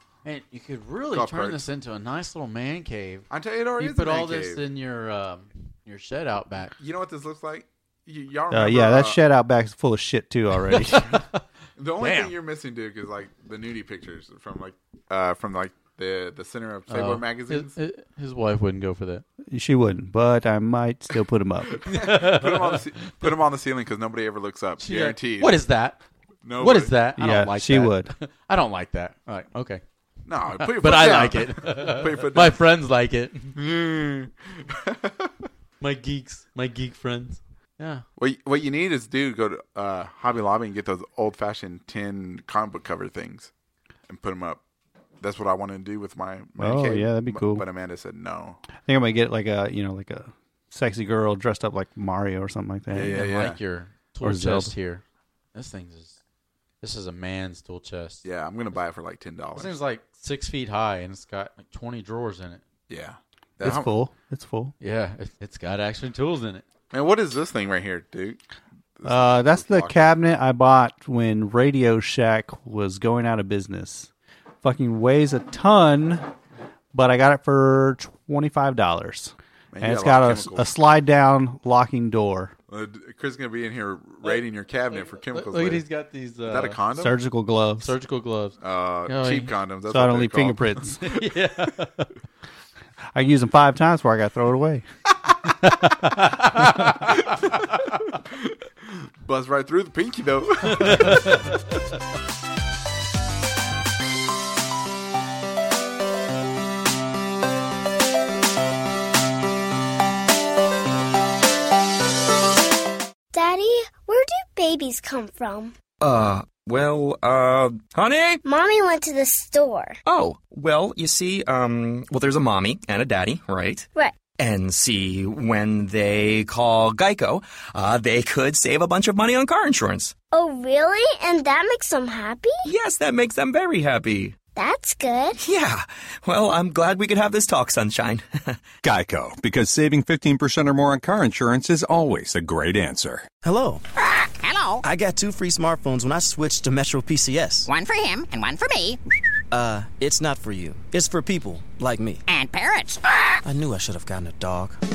Man, you could really Golf turn cart. this into a nice little man cave. I tell you, it already You is a put all man this cave. in your um, your shed out back. You know what this looks like? You, y'all Uh, remember, yeah, that uh, shed out back's full of shit too already. The only Damn. thing you're missing, Duke, is like the nudie pictures from like uh from like the the center of Playboy Oh, magazines. His, his wife wouldn't go for that. She wouldn't, but I might still put them up. put them on the ce- put 'em on the ceiling because nobody ever looks up. Guaranteed. What is that? No. What is that? I Yeah, don't like she that. would. I don't like that. All right, okay. No. Put your But foot I down. like it. put your foot My down. friends like it. my geeks, my geek friends. Yeah. What you- what you need is dude go to uh, Hobby Lobby and get those old fashioned tin comic book cover things, and put them up. That's what I want to do with my. my Oh, cave. yeah, that'd be But- cool. But Amanda said no. I think I might get like a you know like a sexy girl dressed up like Mario or something like that. Yeah, I yeah. like your tool Zelda. chest here. This thing's is this is a man's tool chest. Yeah, I'm gonna buy it for like ten This dollars. thing's like six feet high and it's got like twenty drawers in it. Yeah, It's How- full. It's full. Yeah, it, it's got actually tools in it. Man, what is this thing right here, dude? Uh, that's the locked. cabinet I bought when Radio Shack was going out of business. Fucking weighs a ton, but I got it for twenty five dollars, Man, you and it's got a got lot a, of s- a chemicals. slide down locking door, Uh, Chris gonna be in here raiding your cabinet for Look, chemicals. look at later. he's got these uh, Is that a condom? surgical gloves, surgical gloves. uh, Oh, cheap yeah. condoms. That's so I what don't they're leave called. fingerprints. yeah. I use them five times before I got thrown away. Bust right through the pinky though. Daddy, where do babies come from? Uh, well, uh, honey? Mommy went to the store. Oh, well, you see, um, well, there's a mommy and a daddy, right? Right. And see, when they call Geico, uh, they could save a bunch of money on car insurance. Oh, really? And that makes them happy? Yes, that makes them very happy. That's good. Yeah. Well, I'm glad we could have this talk, sunshine. Geico, because saving 15% or more on car insurance is always a great answer. Hello. Hello. I got two free smartphones when I switched to Metro PCS. One for him and one for me. Uh, it's not for you. It's for people like me. And parrots. I knew I should have gotten a dog.